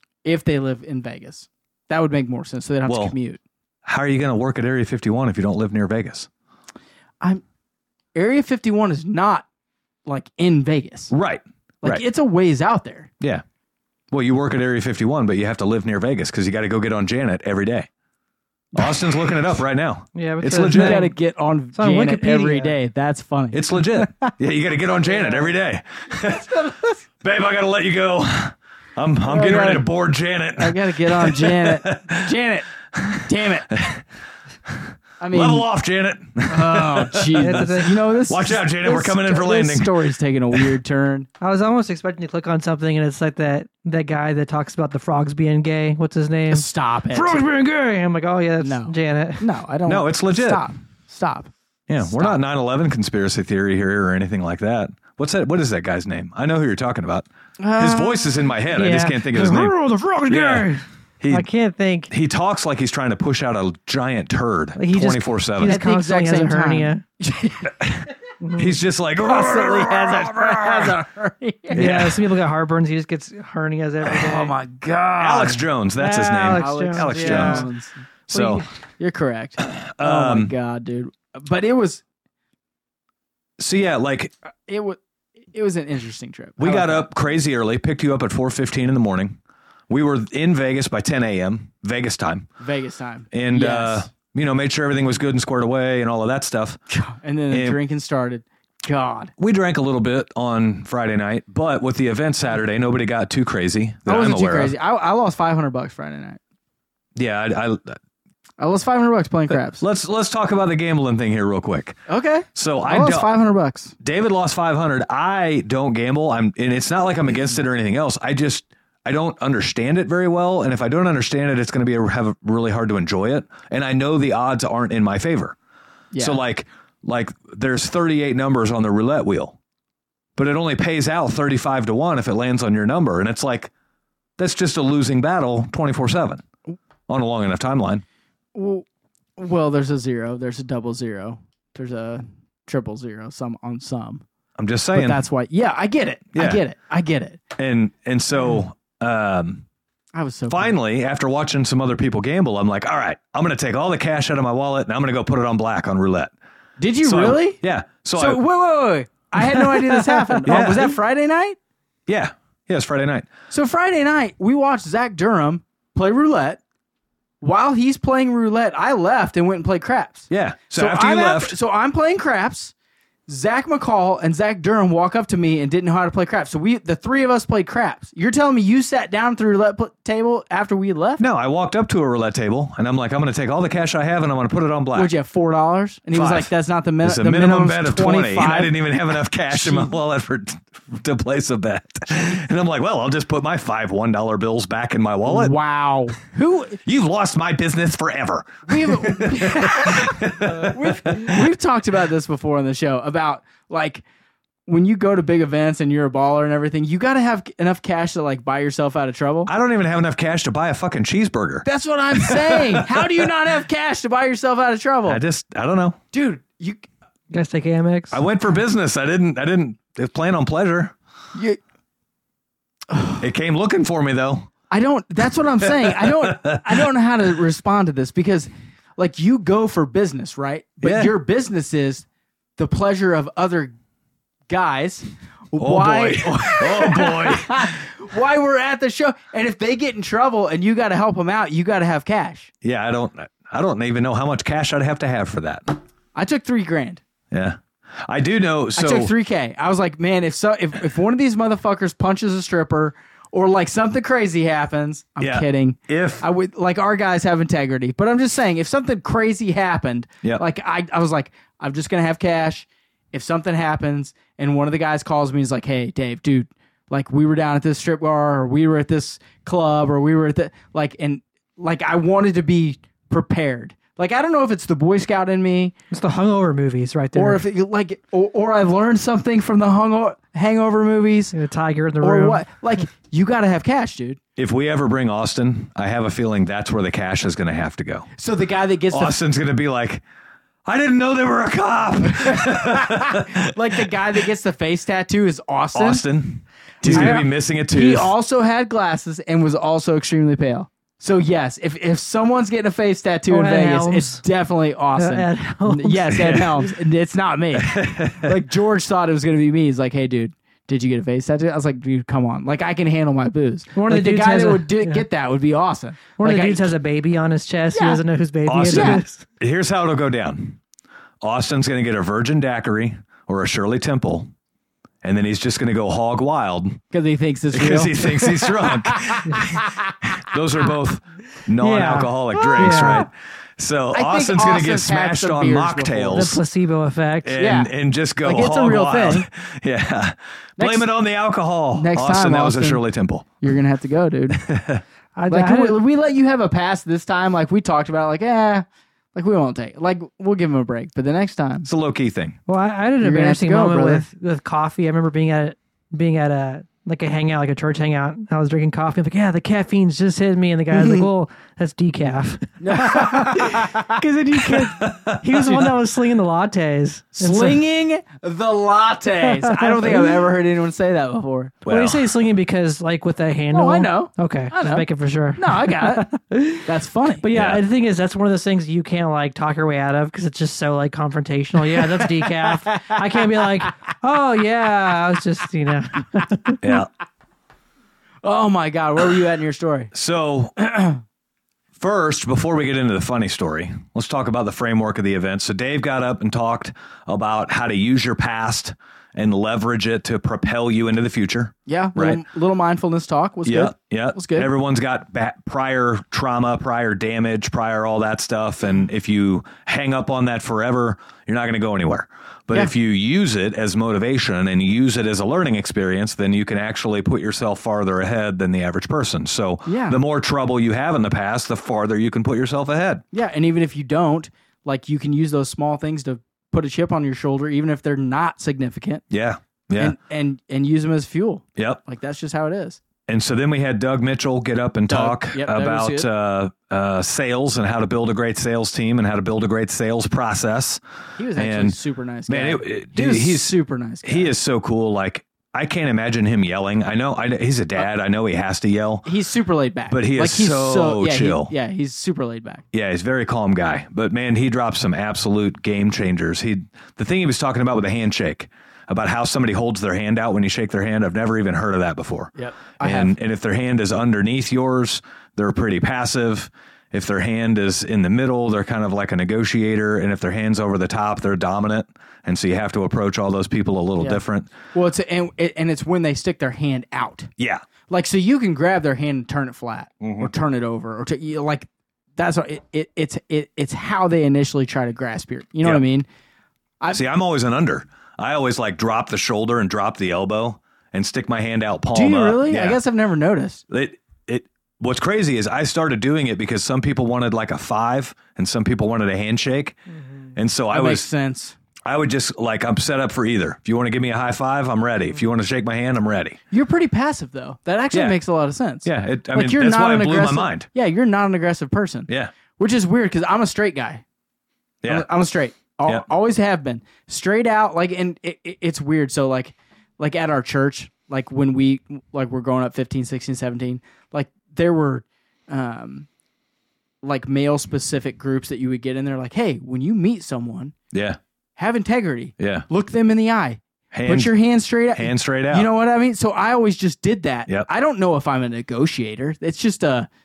if they live in Vegas. That would make more sense. So they don't have Well- to commute. How are you going to work at Area 51 if you don't live near Vegas? I'm Area 51 is not like in Vegas. Right. Like right. it's a ways out there. Yeah. Well, you work at Area 51, but you have to live near Vegas because you got to go get on Janet every day. Austin's looking it up right now. Yeah, but It's the- legit. You got to get on, on Janet Wikipedia. every day. That's funny. It's legit. yeah, you got to get on Janet every day. Babe, I got to let you go. I'm I'm getting ready to board Janet. I got to get on Janet. Janet. Damn it. I mean, Level off, Janet. oh Jesus! You know this. Watch out, Janet, we're this- coming in for this landing. story's taking a weird turn. I was almost expecting to click on something, and it's like that that guy that talks about the frogs being gay. What's his name? Stop it. Frogs being gay. I'm like, oh yeah, that's No. Janet. No, I don't. No, it's legit. Stop. Stop. Yeah, we're Stop. not 9/11 conspiracy theory here or anything like that. What's that? What is that guy's name? I know who you're talking about. his voice is in my head. I just yeah. can't think of his name. Oh, the frog's Yeah. gay. He I can't think. he talks like he's trying to push out a giant turd he just- 24 He 7. just At the exact constantly has a same time. hernia. He's just like, Constantly has a, has a Yeah, some people got heartburns. He just gets hernias every day. Oh my god. Alex Jones, that's his name. Alex Alex Jones, Jones. yeah. So um, You're correct. oh my god, dude! But it was so yeah, like it was it was an interesting trip. we I got like up crazy early, picked you up at four fifteen in the morning. We were in Vegas by ten a.m. Vegas time, that. Vegas time, and uh, Yes. you know made sure everything was good and squared away and all of that stuff. and then the and- drinking started. God, We drank a little bit on Friday night, but with the event Saturday, nobody got too crazy that I I'm wasn't too aware crazy. of. I, I lost five hundred bucks Friday night. Yeah, I, I, I lost five hundred bucks playing craps. let's let's talk about the gambling thing here real quick. Okay, So I, I, lost don't- five hundred bucks. David lost 500. I don't gamble. I'm, and it's not like I'm against it or anything else. I just, I don't understand it very well. And if I don't understand it, it's going to be a, have a- really hard to enjoy it. And I know the odds aren't in my favor. Yeah. So like, like there's 38 numbers on the roulette wheel, but it only pays out 35 to one if it lands on your number. And it's like, that's just a losing battle 24 seven on a long enough timeline. Well, well, there's a zero. There's a double zero. There's a triple zero. Some on some. I'm just But saying. that's why. Yeah, I get it. I Yeah. get it. I get it. And, and so, um, I was so finally, after watching some other people gamble, I'm like, all right, I'm going to take all the cash out of my wallet and I'm going to go put it on black on roulette. Did you So I- really? yeah. So, So I, wait, wait, wait, wait. I had no idea this happened. Yeah. oh, was that Friday night? yeah, yeah, it's Friday night. So Friday night, we watched Zach Durham play roulette. While he's playing roulette, I left and went and played craps. Yeah. So, after I'm you af- left, so I'm playing craps. Zach McCall and Zach Durham walk up to me and didn't know how to play craps. So we, the three of us, played craps. You're telling me you sat down through roulette pl- table after we had left? no, I walked up to a roulette table and I'm like, I'm going to take all the cash I have and I'm going to put it on black. Would you have four dollars? And he was Five. like, "That's not the, min- it's the a minimum minimum's bet of 20. And I 25." didn't even have enough cash in my wallet for to place a bet. And I'm like, well, I'll just put my five $1 bills back in my wallet. Wow. Who You've lost my business forever. we've, we've we've talked about this before on the show about like when you go to big events and you're a baller and everything, you got to have enough cash to like buy yourself out of trouble. I don't even have enough cash to buy a fucking cheeseburger. That's what I'm saying. How do you not have cash to buy yourself out of trouble, I just, I don't know. dude? You Guys, take Amex. I went for business. I didn't. I didn't plan on pleasure. you It came looking for me though. I don't. That's what I'm saying. I don't. I don't know how to respond to this because, like, you go for business, right? But Yeah. your business is the pleasure of other guys. Why? Oh, boy! oh boy! why we're at the show. And if they get in trouble and you got to help them out, you got to have cash. Yeah, I don't. I don't even know how much cash I'd have to have for that. I took three grand. Yeah, I do know. So I took three k. I was like, man, if so, if, if one of these motherfuckers punches a stripper or like something crazy happens, I'm Yeah. kidding. if I would like our guys have integrity, but I'm just saying if something crazy happened, Yeah. like I, I was like, I'm just gonna have cash. If something happens and one of the guys calls me, he's like, Hey, Dave, dude, like we were down at this strip bar or we were at this club or we were at the like and like I wanted to be prepared. Like I don't know if it's the Boy Scout in me it's the hungover movies right there. or if it, like or, or I learned something from the hungo- hangover movies the tiger in the room. or what. Like you gotta have cash, dude. if we ever bring Austin, I have a feeling that's where the cash is going to have to go. So the guy that gets the Austin's going to be like, "I didn't know they were a cop." like the guy that gets the face tattoo is Austin. Austin, he's going to be missing a tooth. He also had glasses and was also extremely pale. So yes, if if someone's getting a face tattoo Or in Ed Vegas, Helms. Uh, it's definitely Austin. Ed Helms. Yes, Ed Helms. And It's not me. like George thought it was gonna be me. He's like, "Hey, dude, did you get a face tattoo?" I was like, "Dude, come on. Like I can handle my booze." One of like, the dudes guy has that a- would do, yeah. get that would be awesome. One of Like, the I- dudes has a baby on his chest. Yeah. He doesn't know whose baby Awesome. it Yeah. is. Here's how it'll go down. Austin's going to get a Virgin Daiquiri or a Shirley Temple, and then he's just going to go hog wild because he thinks it's real. because he thinks he's drunk. Those are both non-alcoholic drinks, Yeah. right? So think Austin's going to get Austin's had smashed some on beers The mocktails placebo effect. and, Yeah. and just go Like, it's a hog real wild. thing. yeah, blame it on the alcohol. next Austin, time, that was a Austin. Shirley Temple. You're gonna have to go, dude. I, Like I, we, we let you have a pass this time. Like we talked about, it, like eh, like we won't take. Like we'll give him a break, but the next time, It's a low key thing. well, I, I had an You're gonna have to embarrassing go, moment brother. with, with coffee. I remember being at being at a like a hangout, like a church hangout. I was drinking coffee. I'm like, yeah, the caffeine's just hitting me. And the guy's like, well, that's decaf. Because then you could, he was the one that was slinging the lattes. And so- Slinging the lattes. I don't think I've ever heard anyone say that before. Well, you say slinging because, like, with that handle. Oh, I know. Okay, I know. just make it for sure. No, I got it. That's funny. But yeah, Yeah. the thing is, that's one of those things you can't like talk your way out of because it's just so like confrontational. Yeah, that's decaf. I can't be like, oh yeah, I was just you know, yeah. oh my god, where were you at in your story? So, first, before we get into the funny story, let's talk about the framework of the event. So, Dave got up and talked about how to use your past and leverage it to propel you into the future. Yeah, Right. Little, little mindfulness talk was Yeah, good. yeah, was good. Everyone's got ba- prior trauma, prior damage, prior all that stuff, and if you hang up on that forever, you're not going to go anywhere. But Yeah. if you use it as motivation and you use it as a learning experience, then you can actually put yourself farther ahead than the average person. So Yeah. the more trouble you have in the past, the farther you can put yourself ahead. Yeah, and even if you don't, like you can use those small things to put a chip on your shoulder, even if they're not significant, Yeah. Yeah. and and and use them as fuel. yep. Like that's just how it is. And so then we had Doug Mitchell get up and Doug. talk Yep, Doug was about good. uh, uh, sales and how to build a great sales team and how to build a great sales process. He was actually a And, super nice guy. Man, it, it- he dude, was he's super nice. Guy. He is so cool. Like I can't imagine him yelling. I know. I know he's a dad. I know he has to yell. He's super laid back, But he is like, he's so yeah, he- chill. yeah, he's super laid back. Yeah, he's a very calm guy. But man, he drops some absolute game changers. He the thing he was talking about with the handshake about how somebody holds their hand out when you shake their hand. I've never even heard of that before. Yep, I And and if their hand is underneath yours, they're pretty passive. If their hand is in the middle, they're kind of like a negotiator. And if their hand's over the top, they're dominant. And so you have to approach all those people a little different. Well, it's and it, and it's when they stick their hand out. Yeah. like so you can grab their hand and turn it flat Mm-hmm. or turn it over or t- you know, like that's what it, it it's it, it's how they initially try to grasp your you know what i Yeah. mean See, I'm always an under. I always like drop the shoulder and drop the elbow and stick my hand out palm do you up. really i Yeah. guess i've never noticed it it what's crazy is I started doing it because some people wanted like a 5 and some people wanted a handshake. And so I Mm-hmm. that was makes sense I would just like I'm set up for either. If you want to give me a high five, I'm ready. If you want to shake my hand, I'm ready. you're pretty passive though that actually Yeah. makes a lot of sense Yeah, it, I like mean you're that's not why an it blew my aggressive mind. yeah you're not an aggressive person Yeah. which is weird because i'm a straight guy Yeah. I'm, a- I'm a straight. Al- Yeah. Always have been straight out. Like, and it, it- it's weird. So like, like at our church, like when we like we're growing up 15, 16, 17, like there were, um, like male specific groups that you would get in there. Like, Hey, when you meet someone, yeah. have integrity, Yeah. look them in the eye, Hand put your hand straight out. hand straight out. You know what I mean? So I always just did that. Yep. I don't know if I'm a negotiator. It's just a,